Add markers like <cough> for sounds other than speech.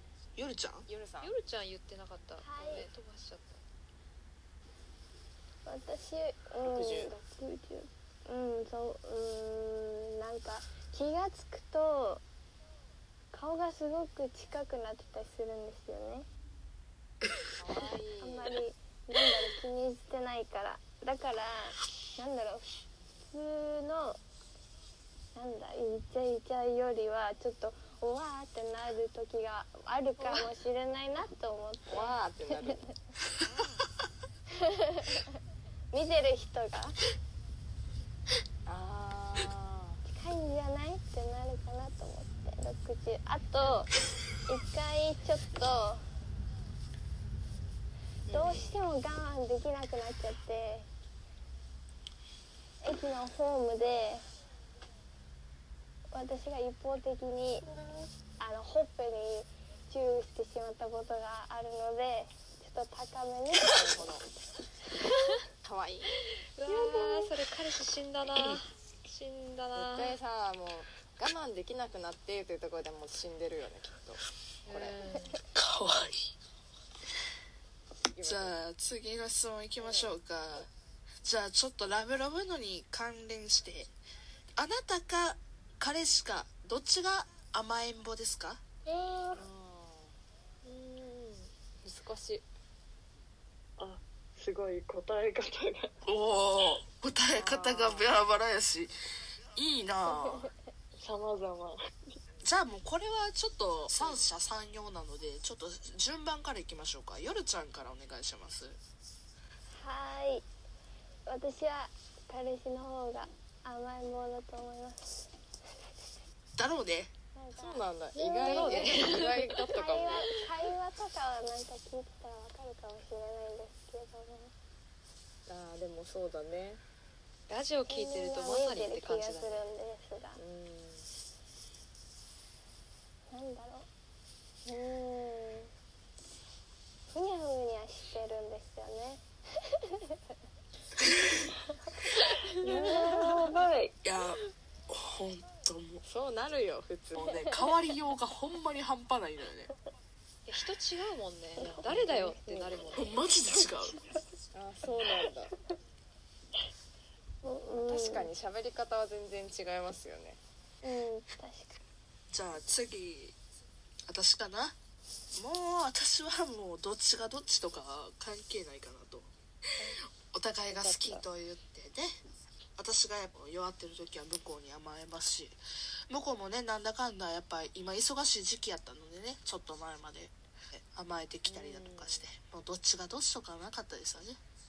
夜ちゃん夜さん夜ちゃん言ってなかった、はいごめん飛ばしちゃっ私60うん60うんそううんなんか気がつくと顔がすごく近くなってたりするんですよね可愛あんいまりなんだろう気にしてないからだからなんだろう普通のなんだイチャイチャよりはちょっとおわーってなる時があるかもしれないなと <laughs> 思ってわーってなる見てる人があ近いんじゃないってなるかなと思って60あと一回ちょっとどうしても我慢できなくなっちゃって駅のホームで私が一方的にあのほっぺにチューしてしまったことがあるのでちょっと高めにーなるほどかわいいうわーそれ彼氏死んだな死んだな絶対さもう我慢できなくなってというところでもう死んでるよねきっとこれうかわいい <laughs> じゃあ次の質問いきましょうかじゃあちょっとラブラブのに関連してあなたか彼氏かどっちが甘えん坊ですかえーんうん難しいあすごい答え方が <laughs> おお答え方がバラバラやしいいな様々じゃあもうこれはちょっと三者三様なのでちょっと順番からいきましょうか夜ちゃんからお願いしますはーい私は彼氏の方が甘いものだと思いますだろうねなんかそうなんだ意外ね意外だった会か話も会話とかはなんか聞いてたらわかるかもしれないんですけどもあーでもそうだねラジオ聞いてるとまさにって感じだ気がするねんですがうんなんだろううーんふにゃふにゃしてるんですよねやばいいやほんともそうなるよ普通うもうね変わりようがほんまに半端ないのよねいや人違うもんね誰だよってなるもんねマジで違うあーそうなんだうん確かに喋り方は全然違いますよねうん確かじゃあ次私かなもう私はもうどっちがどっちとか関係ないかなとお互いが好きと言ってね私がやっぱ弱ってる時は向こうに甘えますし向こうもねなんだかんだやっぱり今忙しい時期やったのでねちょっと前まで甘えてきたりだとかしてもうどっちがどっちとかはなかったですよね